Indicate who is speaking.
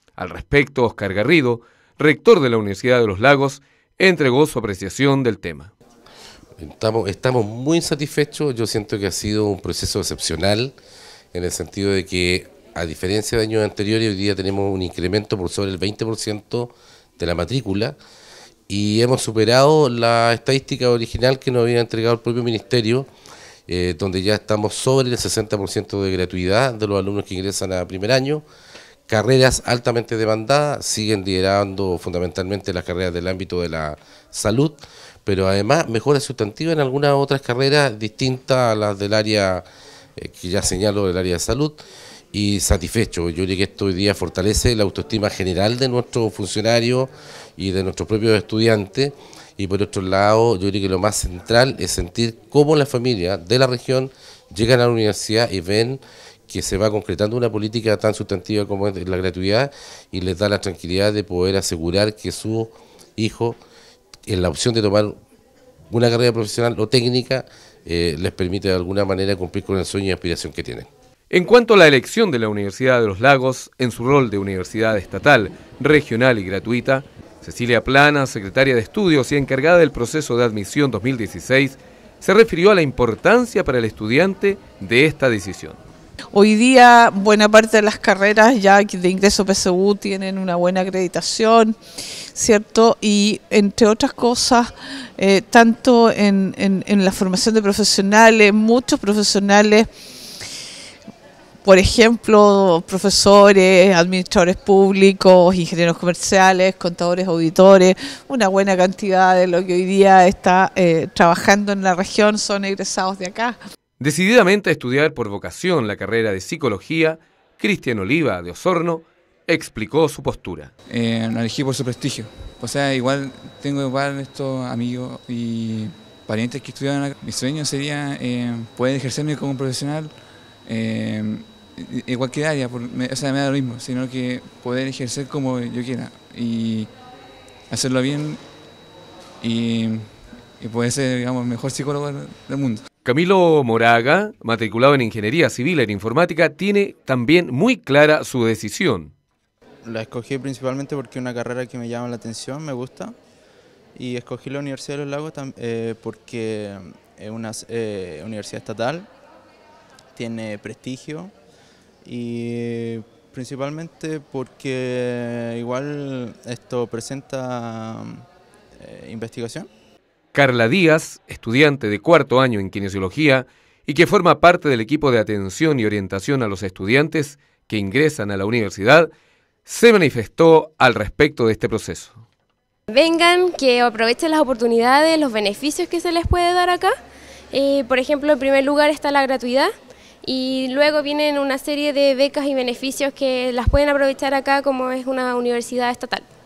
Speaker 1: Al respecto, Oscar Garrido, rector de la Universidad de los Lagos, entregó su apreciación del tema.
Speaker 2: Estamos, muy satisfechos, yo siento que ha sido un proceso excepcional en el sentido de que a diferencia de años anteriores, hoy día tenemos un incremento por sobre el 20% de la matrícula y hemos superado la estadística original que nos había entregado el propio Ministerio, eh, donde ya estamos sobre el 60% de gratuidad de los alumnos que ingresan a primer año. Carreras altamente demandadas, siguen liderando fundamentalmente las carreras del ámbito de la salud, pero además mejora sustantiva en algunas otras carreras distintas a las del área eh, que ya señalo del área de salud y satisfecho. Yo creo que esto hoy día fortalece la autoestima general de nuestros funcionarios y de nuestros propios estudiantes. Y por otro lado, yo creo que lo más central es sentir cómo las familias de la región llegan a la universidad y ven que se va concretando una política tan sustantiva como es la gratuidad y les da la tranquilidad de poder asegurar que su hijo, en la opción de tomar una carrera profesional o técnica, eh, les permite de alguna manera cumplir con el sueño y aspiración que tienen.
Speaker 1: En cuanto a la elección de la Universidad de los Lagos en su rol de universidad estatal, regional y gratuita, Cecilia Plana, secretaria de Estudios y encargada del proceso de admisión 2016, se refirió a la importancia para el estudiante de esta decisión.
Speaker 3: Hoy día buena parte de las carreras ya de ingreso PSU tienen una buena acreditación, ¿cierto? Y entre otras cosas, eh, tanto en, en la formación de profesionales, muchos profesionales por ejemplo, profesores, administradores públicos, ingenieros comerciales, contadores, auditores, una buena cantidad de lo que hoy día está eh, trabajando en la región son egresados de acá.
Speaker 1: Decididamente a estudiar por vocación la carrera de psicología, Cristian Oliva de Osorno explicó su postura.
Speaker 4: Eh, elegí por su prestigio. O sea, igual tengo igual estos amigos y parientes que estudiaban acá. Mi sueño sería eh, poder ejercerme como profesional. Eh, en cualquier área, o sea, me da lo mismo, sino que poder ejercer como yo quiera y hacerlo bien y, y poder ser, digamos, el mejor psicólogo del mundo.
Speaker 1: Camilo Moraga, matriculado en Ingeniería Civil e Informática, tiene también muy clara su decisión.
Speaker 5: La escogí principalmente porque es una carrera que me llama la atención, me gusta, y escogí la Universidad de los Lagos eh, porque es una eh, universidad estatal, tiene prestigio, y principalmente porque igual esto presenta eh, investigación.
Speaker 1: Carla Díaz, estudiante de cuarto año en kinesiología y que forma parte del equipo de atención y orientación a los estudiantes que ingresan a la universidad, se manifestó al respecto de este proceso.
Speaker 6: Vengan, que aprovechen las oportunidades, los beneficios que se les puede dar acá. Eh, por ejemplo, en primer lugar está la gratuidad, y luego vienen una serie de becas y beneficios que las pueden aprovechar acá como es una universidad estatal.